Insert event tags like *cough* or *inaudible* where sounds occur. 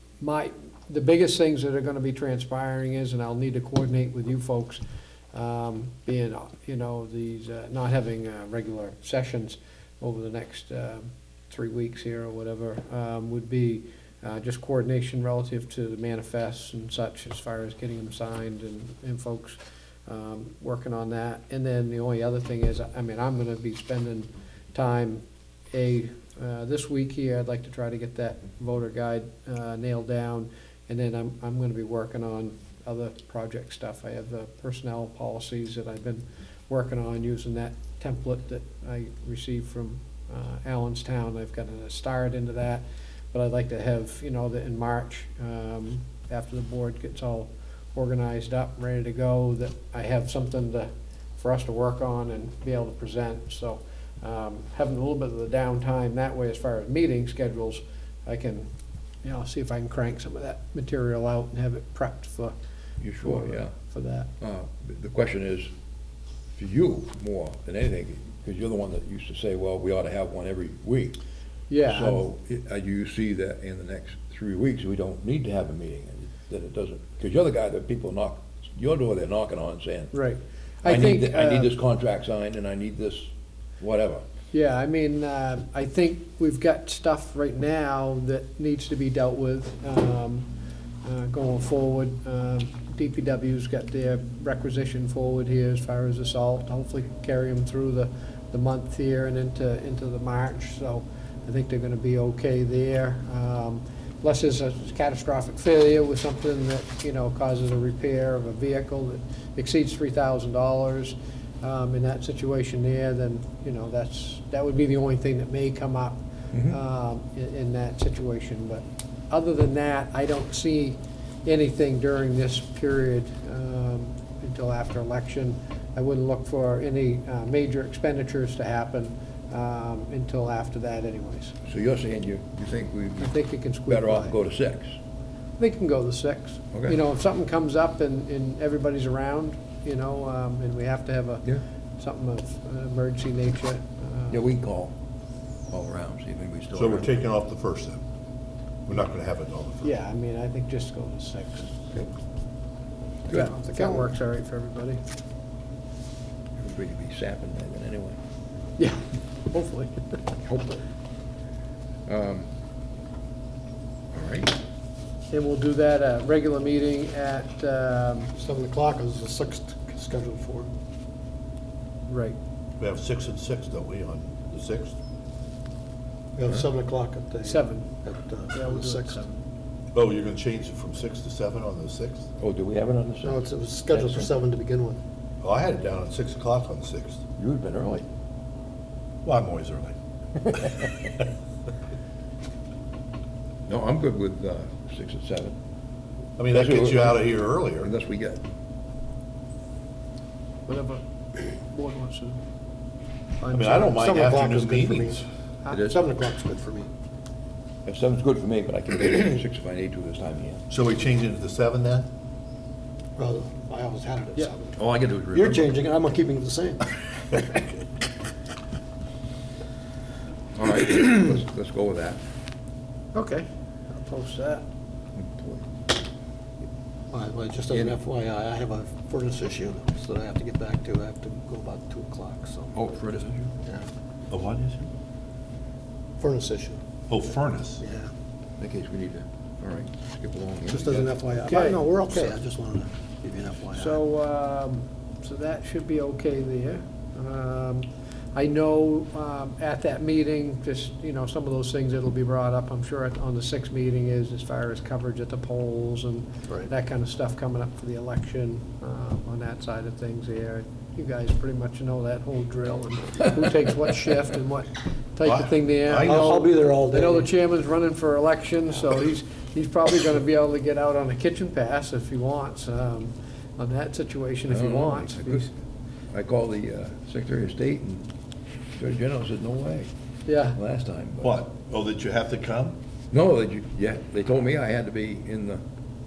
My, the biggest things that are gonna be transpiring is, and I'll need to coordinate with you folks, um, being, you know, these, uh, not having uh, regular sessions over the next um, three weeks here or whatever, um, would be uh, just coordination relative to the manifests and such, as far as getting them signed and, and folks um, working on that. And then the only other thing is, I mean, I'm gonna be spending time, A, uh, this week here, I'd like to try to get that voter guide uh, nailed down. And then I'm, I'm gonna be working on other project stuff. I have the personnel policies that I've been working on, using that template that I received from uh, Allenstown. I've gotten a start into that, but I'd like to have, you know, that in March, um, after the board gets all organized up, ready to go, that I have something to, for us to work on and be able to present. So um, having a little bit of the downtime that way as far as meeting schedules, I can, you know, see if I can crank some of that material out and have it prepped for, You sure, yeah. for that. Uh, The question is, to you more than anything, because you're the one that used to say, well, we ought to have one every week. Yeah. So i- uh, do you see that in the next three weeks, we don't need to have a meeting, and that it doesn't, because you're the guy that people knock, your door they're knocking on saying, Right. I need, think, thi- I uh, need this contract signed and I need this, whatever. Yeah, I mean, uh, I think we've got stuff right now that needs to be dealt with um, uh, going forward. Um, DPW's got their requisition forward here as far as assault, hopefully carry them through the, the month here and into, into the March, so I think they're gonna be okay there. Um, Unless there's a catastrophic failure with something that, you know, causes a repair of a vehicle that exceeds three thousand dollars, um, in that situation there, then, you know, that's, that would be the only thing that may come up, um, in, in that situation. But other than that, I don't see anything during this period, um, until after election. I wouldn't look for any, uh, major expenditures to happen, um, until after that anyways. So you're saying you, you think we I think it can squeak by. better off go to six? They can go the six. Okay. You know, if something comes up and, and everybody's around, you know, um, and we have to have a, Yeah. something of an emergency nature. uh, Yeah, we can call, all around, see if anybody's still so around. we're taking off the first then? We're not gonna have it on the first? Yeah, I mean, I think just go to six. Okay. If Good. that- If that works all right for everybody. Everybody be sapping by then anyway. Yeah, hopefully. Hopefully. Um, All right. And we'll do that, uh, regular meeting at, um, Seven o'clock is the sixth scheduled for. right, We have six and six, don't we, on the sixth? We have seven o'clock at the. Seven. At uh, Yeah, we'll the do it sixth. seven. Oh, you're gonna change it from six to seven on the sixth? Oh, do we have it on the sixth? No, it's- it was scheduled for seven to begin with. Oh, I had it down at six o'clock on the sixth. You've been early. Well, I'm always early. No, I'm good with uh, six and seven, I mean, that That's what- gets you out of here earlier. unless we get, whatever board wants to. I mean, I don't mind Seven o'clock is afternoon good for me. meetings. it is, Seven o'clock's good for me. if seven's good for me, but I can do it at six if I need to this time of year. So we change it to seven *laughs* then? Well, I always had it at Yeah. seven. All Oh, I can do is remember. You're changing it, I'm keeping it the *laughs* same. All right, let's, let's go with that. Okay, I'll post that. By the way, just as an FYI, I have a furnace issue that I have to get back to. I have to go about two o'clock, so. Oh, for it. yeah. A what is it? Furnace issue, Oh, furnace. yeah. In case we need to, all right, skip along. here. Just as an FYI. Okay. No, we're okay, I just wanted to give you an FYI. So, um, so that should be okay there. Um, I know, um, at that meeting, just, you know, some of those things that'll be brought up, I'm sure, at- on the sixth meeting is as far as coverage at the polls and Right. that kind of stuff coming up for the election, uh, on that side of things there. You guys pretty much know that whole drill and who takes what shift and what type of thing there. I- I I'll I'll be there all day. I know the chairman's running for election, so he's, he's probably gonna be able to get out on a kitchen pass if he wants, um, on that situation if he I don't know, wants. I could- I called the uh, Secretary of State and Attorney General said, no way, Yeah, last time. but- What? Oh, that you have to come? No, they, ju- yeah, they told me I had to be in the,